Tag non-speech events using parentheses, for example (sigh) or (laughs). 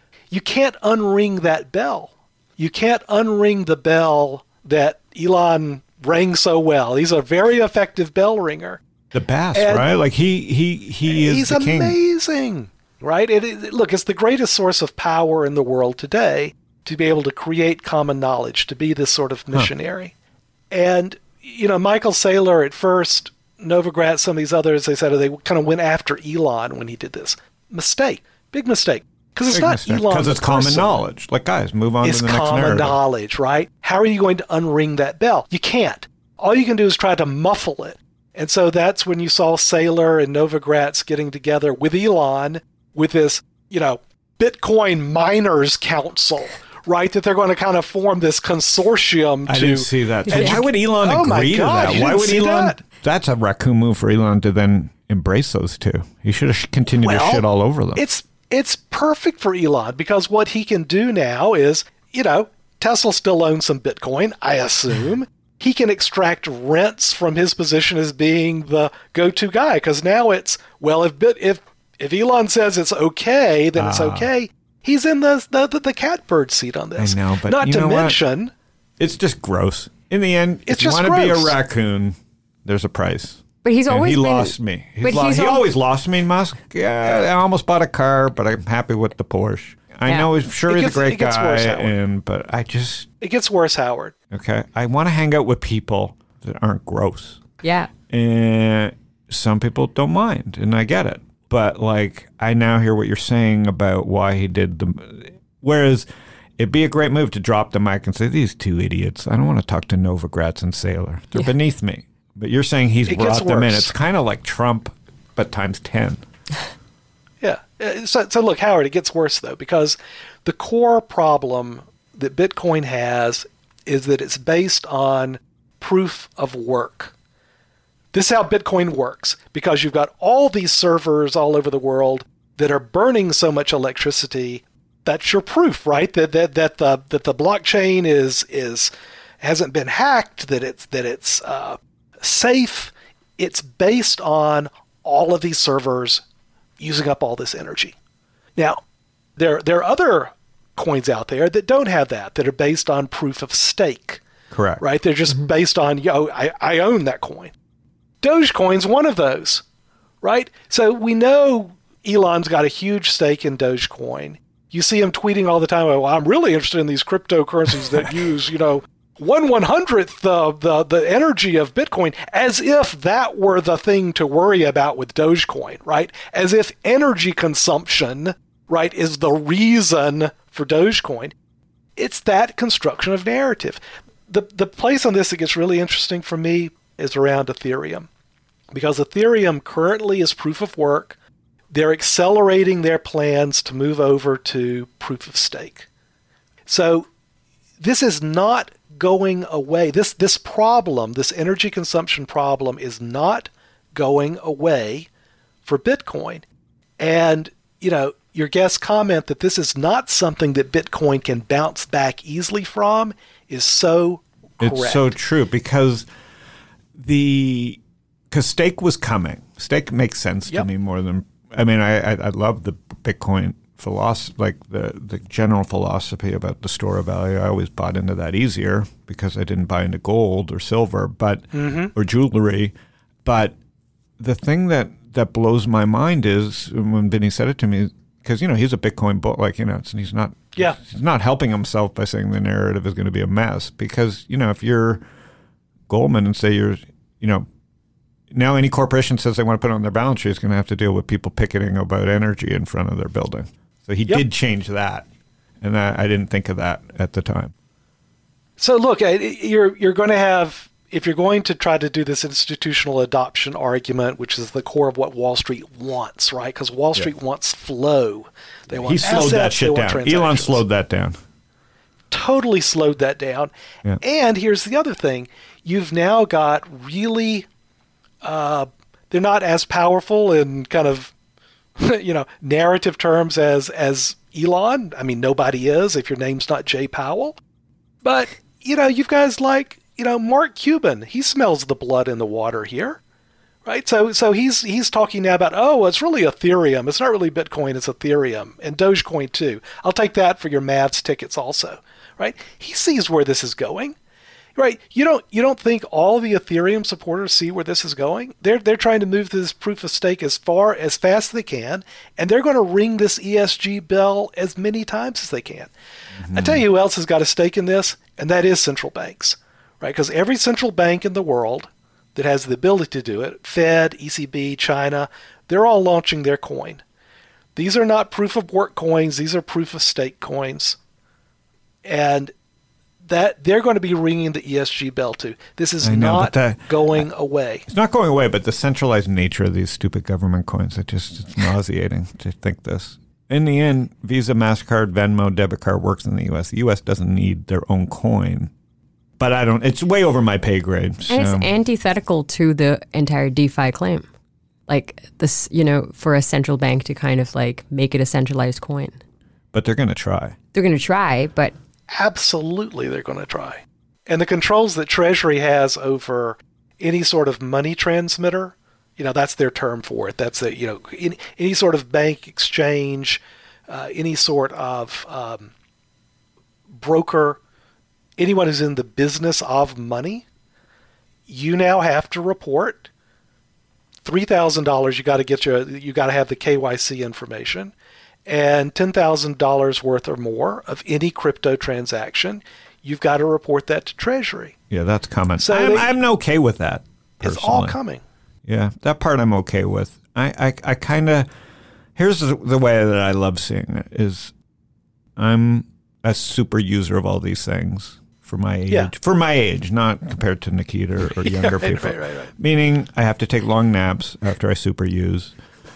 you can't unring that bell. You can't unring the bell that Elon rang so well. He's a very effective bell ringer. The bass, And- right? Like he he he is He's amazing, right? It, it- look, it's the greatest source of power in the world today to be able to create common knowledge, to be this sort of missionary. And you know, Michael Saylor at first, Novogratz, some of these others, they said they kind of went after Elon when he did this. Mistake, big mistake, because it's not Elon because it's common person. knowledge. Like guys, move on It's to the next common narrative. knowledge, right? How are you going to unring that bell? You can't. All you can do is try to muffle it. And so that's when you saw Saylor and Novogratz getting together with Elon with this, you know, Bitcoin Miners Council, right? That they're going to kind of form this consortium I to. didn't see that. And Why would Elon Oh my agree to God, that? Why would Elon? that? That's a raccoon move for Elon to then embrace those two. He should have continued to shit all over them. It's it's perfect for Elon because what he can do now is, you know, Tesla still owns some Bitcoin, I assume. (laughs) he can extract rents from his position as being the go-to guy because now it's well, if bit if if Elon says it's okay, then it's Ah. okay. He's in the the, the, the catbird seat on this. I know, but not to know what? mention. It's just gross. In the end, It's if you want to be a raccoon, there's a price. But he's And always he been, lost me. He's but lo- he's he al- always lost me, Musk. Yeah, I almost bought a car, but I'm happy with the Porsche. I Yeah. know he's sure It he's a great guy, worse, and but I just It gets worse, Howard. okay. I want to hang out with people that aren't gross, Yeah. and some people don't mind, and I get it. But like, I now hear what you're saying about why he did the. Whereas, it'd be a great move to drop the mic and say, "These two idiots. I don't want to talk to Novogratz and Saylor. They're beneath me." But you're saying he's It brought them in. It's kind of like Trump but times 10. (laughs) Yeah. Uh, So, so look, Howard, it gets worse though because the core problem that Bitcoin has is that it's based on proof of work. This is how Bitcoin works because you've got all these servers all over the world that are burning so much electricity. That's your proof, right? That that that the that the blockchain is is hasn't been hacked. That it's that it's uh, safe. It's based on all of these servers using up all this energy. Now, there there are other coins out there that don't have that that are based on proof of stake Correct. right? They're just mm-hmm. based on, yo, I, I own that coin. Dogecoin's one of those, right? So we know Elon's got a huge stake in Dogecoin. You see him tweeting all the time, well, I'm really interested in these cryptocurrencies that (laughs) use, you know, one one hundredth the, the the energy of Bitcoin, as if that were the thing to worry about with Dogecoin, right? As if energy consumption, right, is the reason for Dogecoin it's that construction of narrative. The the place on this that gets really interesting for me is around Ethereum. Because Ethereum currently is proof of work. They're accelerating their plans to move over to proof of stake. So this is not going away. This this problem, this energy consumption problem is not going away for Bitcoin. And, you know, your guest comment that this is not something that Bitcoin can bounce back easily from is so correct. It's so true because the because stake was coming. Stake makes sense Yep. to me more than I mean. I I, I love the Bitcoin philosophy, like the the general philosophy about the store of value. I always bought into that easier because I didn't buy into gold or silver, but mm-hmm. or jewelry. But the thing that that blows my mind is when Vinny said it to me because you know he's a Bitcoin bull, like you know, it's, he's not Yeah. he's not helping himself by saying the narrative is going to be a mess because you know if you're Goldman and say you're you know now any corporation says they want to put it on their balance sheet is going to have to deal with people picketing about energy in front of their building. So he Yep. did change that, and I, I didn't think of that at the time. So look, you're you're going to have if you're going to try to do this institutional adoption argument, which is the core of what Wall Street wants, right? Because Wall Street wants flow. They want He slowed that assets, they shit down. Elon slowed that down. totally slowed that down. Yeah. And here's the other thing: you've now got really, uh, they're not as powerful and kind of, (laughs) you know, narrative terms as as Elon. I mean, nobody is if your name's not Jay Powell. But you know, you've guys like you know Mark Cuban. He smells the blood in the water here. Right, so so he's he's talking now about oh it's really Ethereum it's not really Bitcoin it's Ethereum and Dogecoin too I'll take that for your Mavs tickets also right he sees where this is going right you don't you don't think all the Ethereum supporters see where this is going they're they're trying to move this proof of stake as far as fast as they can and they're going to ring this ESG bell as many times as they can I tell you who else has got a stake in this and that is central banks right because every central bank in the world that has the ability to do it, Fed, ECB, China, they're all launching their coin. These are not proof of work coins, these are proof of stake coins. And that they're going to be ringing the ESG bell too. This is know, not that- going away. It's not going away, but the centralized nature of these stupid government coins, it just it's nauseating (laughs) to think this. In the end, Visa, MasterCard, Venmo, debit card works in the US. The US doesn't need their own coin. But I don't it's way over my pay grade. And it's antithetical to the entire DeFi claim. Like this, you know, for a central bank to kind of like make it a centralized coin. but they're gonna try. They're going to try, but Absolutely, they're going to try. And the controls that Treasury has over any sort of money transmitter, you know, that's their term for it. That's a, you know, any, any sort of bank exchange, uh, any sort of um, broker, anyone who's in the business of money, you now have to report three thousand dollars. You got to get your, you got to have the KYC information, and ten thousand dollars worth or more of any crypto transaction. You've got to report that to Treasury. Yeah, that's coming. So I'm, they- I'm okay with that. It's all coming. Yeah, that part I'm okay with. I, I, I kind of here's the, the way that I love seeing it is I'm a super user of all these things for my age. Yeah. For my age, not compared to Nikita or (laughs) younger right, people. right, right, right. Meaning, I have to take long naps after I super use.